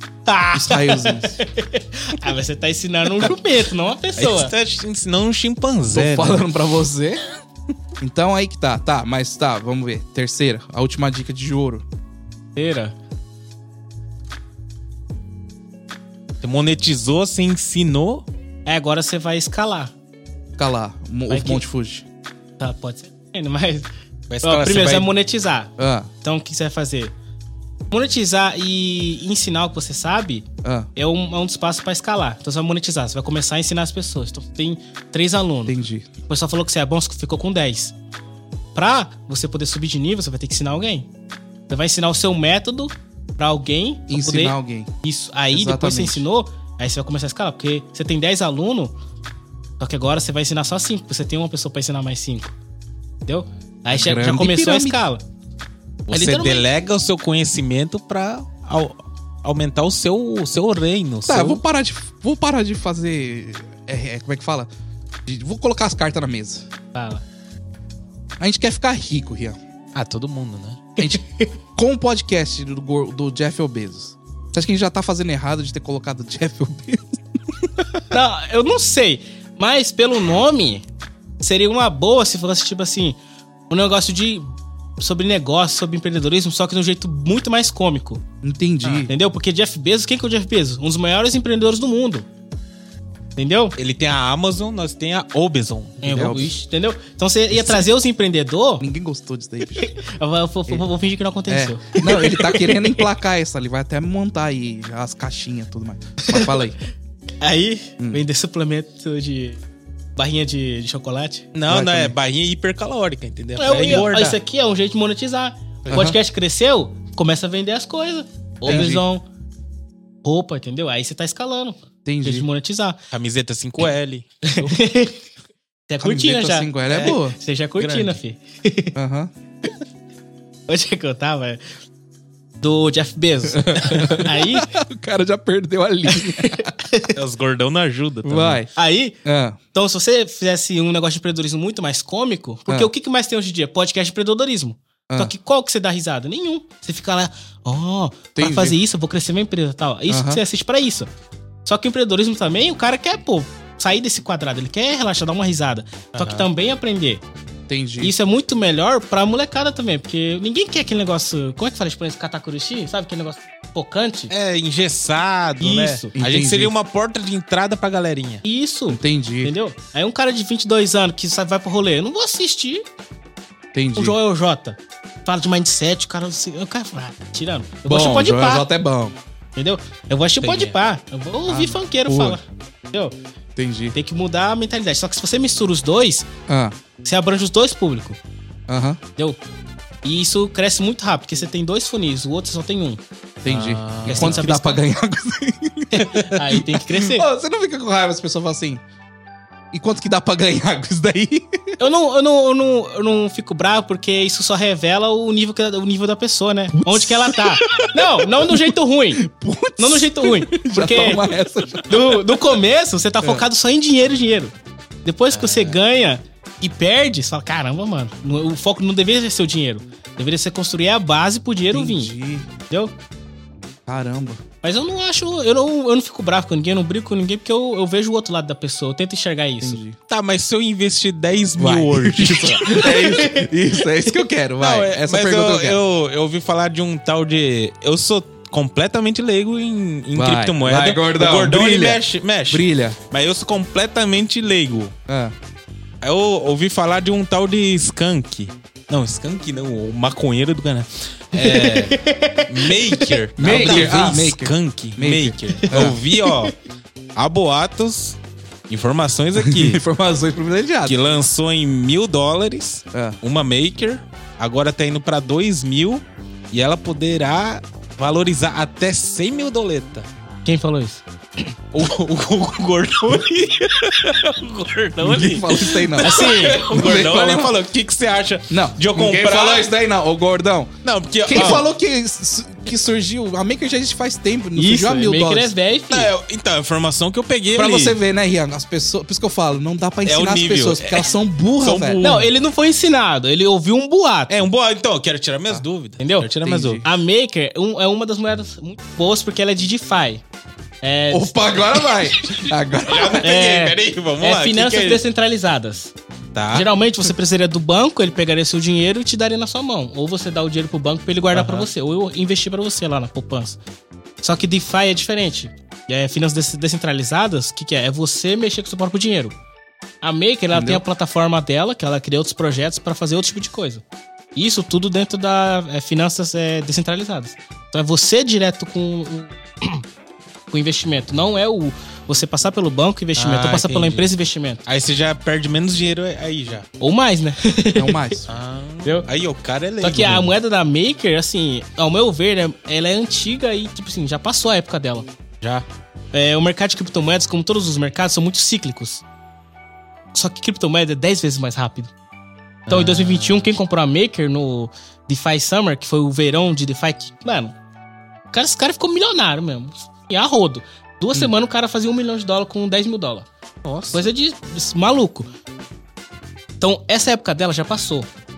Tá. os raiozinhos. Ah, mas você tá ensinando um jumento, não uma Aí pessoa. você tá ensinando um Tô chimpanzé. né? falando pra você. Então aí que tá, tá, mas tá, vamos ver. Terceira, a última dica de ouro. Terceira. Você monetizou, você ensinou. É, agora você vai escalar. Fica lá, o Mo- Vai o que- Monte Fuji. Tá, pode ser. Mas. Vai Ó, escalar, primeiro, você é você vai vai- monetizar. Ah, Então, o que você vai fazer? Monetizar e ensinar o que você sabe ah, é um, é um dos passos pra escalar. Então, você vai monetizar, você vai começar a ensinar as pessoas. Então, tem três alunos. entendi. O pessoal falou que você é bom, você ficou com 10. Pra você poder subir de nível, você vai ter que ensinar alguém. Você vai ensinar o seu método pra alguém. pra Ensinar poder- alguém. Isso. Aí depois Exatamente. você ensinou, aí você vai começar a escalar. Porque você tem 10 alunos, só que agora você vai ensinar só 5. Você tem uma pessoa pra ensinar mais 5. Entendeu? Aí já, já É Grande começou a pirâmide. escala. É Você literalmente- delega o seu conhecimento pra au- aumentar o seu, o seu reino. o Tá, seu- eu vou parar de, vou parar de fazer, é, é, como é que fala? De- vou colocar as cartas na mesa. Fala. A gente quer ficar rico, Rian. Ah, todo mundo, né? A gente, com o podcast do, Gor- do Jeff Bezos. Você acha que a gente já tá fazendo errado de ter colocado Jeff Bezos? Não, Tá, eu não sei. Mas pelo nome, seria uma boa se fosse tipo assim: um negócio de. sobre negócio, sobre empreendedorismo, só que de um jeito muito mais cômico. Entendi. Entendeu? Porque Jeff Bezos, quem que é o Jeff Bezos? Um dos maiores empreendedores do mundo. Entendeu? Ele tem a Amazon, nós tem a Obeson. É, Entendeu? o- ixi, entendeu? Então você ia trazer os empreendedores. Ninguém gostou disso daí, bicho. Eu vou, eu vou- eu vou fingir que não aconteceu. É. Não, ele tá querendo emplacar essa ali. Vai até montar aí as caixinhas e tudo mais. Mas fala aí. Aí, Hum. vender suplemento de barrinha de, de chocolate. Não, Vai não, é também. barrinha hipercalórica, entendeu? Eu, Pra eu- engordar. isso aqui é um jeito de monetizar. É Aham. O podcast cresceu, começa a vender as coisas. Obison, roupa, entendeu? Aí você tá escalando. pô. Jeito de Entendi. monetizar. Camiseta 5L. você é curtina já. 5L é boa. Você já é curtina, Grande. fi. Aham. Onde é que eu tava? Do Jeff Bezos. aí, O cara já perdeu a linha. Os gordão não ajuda também. Vai. aí, Ah, então se você fizesse um negócio de empreendedorismo muito mais cômico, porque Ah. o que, que mais tem hoje em dia? Podcast de empreendedorismo. Ah. Só que qual que você dá risada? Nenhum. Você fica lá, ó, pra Entendi. fazer isso, eu vou crescer minha empresa e tal. É Isso Aham. que você assiste pra isso. Só que o empreendedorismo também, o cara quer, pô, sair desse quadrado, ele quer relaxar, dar uma risada. Só que Aham. também aprender. entendi. E isso é muito melhor pra molecada também, porque ninguém quer aquele negócio. Como é que fala isso? Katakurushi? Sabe aquele negócio pocante? É, engessado, né? Isso. A gente Entendi. seria uma porta de entrada pra galerinha. Isso, Entendi. entendeu? Aí um cara de 22 anos que sabe, vai pro rolê, eu não vou assistir Entendi. o um Joel J. Fala de mindset, o cara não sei. O cara fala, ah, tirando. Bom, Eu vou assistir pode Joel pá, J é bom. entendeu? Eu vou assistir Entendi. pode pá. Eu vou ouvir funkeiro Ah, pô. falar. Entendeu? Entendi. Tem que mudar a mentalidade. Só que se você mistura os dois, Ah, você abrange os dois públicos. aham. Entendeu? E isso cresce muito rápido, porque você tem dois funis, o outro só tem um. Entendi. Ah. E quanto que dá pra ganhar? Aí tem que crescer. Ô, você não fica com raiva se a pessoa fala assim... E quanto que dá pra ganhar com isso daí? Eu não, eu, não, eu, não, eu não fico bravo porque isso só revela o nível, que- o nível da pessoa, né? Onde que ela tá. Não, não do jeito ruim. Putz. Não do jeito ruim. Porque Já tá um toma essa. já. no, no começo É. você tá focado só em dinheiro, dinheiro. Depois que você ganha e perde, você fala, caramba, mano, no- o foco não deveria ser o dinheiro. Deveria ser construir a base pro dinheiro vir, Entendi. entendeu? Caramba. Mas eu não acho, eu não, eu não fico bravo com ninguém, eu não brigo com ninguém, porque eu, eu vejo o outro lado da pessoa, eu tento enxergar isso. Entendi. Tá, mas se eu investir 10 mil Vai. hoje. É isso, isso, é isso que eu quero, vai. Não, é- essa mas pergunta eu, eu, quero. eu, eu ouvi falar de um tal de. Eu sou completamente leigo em, em Vai, criptomoeda. vai, gordão, O gordão ele brilha. mexe, mexe. Brilha. Mas eu sou completamente leigo. Ah, Eu ouvi falar de um tal de skunk. Não, skunk não, o maconheiro do Canadá. É. maker. Maker, Nada a ver, ah, maker. Skunk. Maker. Maker. Eu vi, ó. Há boatos, informações aqui. informações privilegiadas. que lançou em mil dólares Ah. uma maker, agora tá indo pra dois mil e ela poderá valorizar até 100 mil doleta. Quem falou isso? O, o- o gordão ali. O gordão ali. Ninguém Assim, falou isso aí, não. O Ninguém gordão ali falou. falou: o que, que você acha Não, de eu ninguém comprar? falou isso daí, não. Ô, gordão. Não, porque. Quem ó, falou que, s- que surgiu? A Maker já existe faz tempo, não Isso, surgiu é a mil meio que dólares. eles veem, não, filho. é, então, a informação que eu peguei Pra ali. você ver, né, Rian? As pessoas. Por isso que eu falo, não dá pra É o ensinar as nível. pessoas, porque elas são burras, São velho. burras. Não, ele não foi ensinado, ele ouviu um boato. um- É um boa. Então, eu quero tirar minhas Tá. dúvidas. Entendeu? Quero tirar minhas Entendi. dúvidas. A Maker um- é uma das moedas muito boas porque ela é de DeFi. É, Opa, agora vai. Agora Já não vai. peguei, É, peraí, vamos é lá. que finanças que é isso? descentralizadas. Tá. Geralmente você precisaria do banco, ele pegaria seu dinheiro e te daria na sua mão. Ou você dá o dinheiro pro banco pra ele guardar pra você, ou eu investir pra você lá na poupança. Só que DeFi é diferente. É, finanças des- descentralizadas, o que, que é? É você mexer com seu próprio dinheiro. A Maker, ela tem a plataforma dela, que ela cria outros projetos pra fazer outro tipo de coisa. Isso tudo dentro da é, finanças é, descentralizadas. Então é você direto com o, com o investimento. Não é o você passar pelo banco investimento, Ah, ou passar pela entendi. empresa investimento. Aí você já perde menos dinheiro aí já. Ou mais, né? Não mais. Ah, Entendeu? Aí o cara é leigo. Só que a mano. moeda da Maker, assim, ao meu ver, né, ela é antiga e, tipo assim, já passou a época dela. Já. É, o mercado de criptomoedas, como todos os mercados, são muito cíclicos. Só que criptomoeda é 10 vezes mais rápido. Então, em 2021, quem comprou a Maker no DeFi Summer, que foi o verão de DeFi, que, mano, o cara, esse cara ficou milionário mesmo. E a rodo. Duas semanas o cara fazia um milhão de dólar com 10 mil dólares. Nossa. Coisa de de maluco. Então, essa época dela já passou.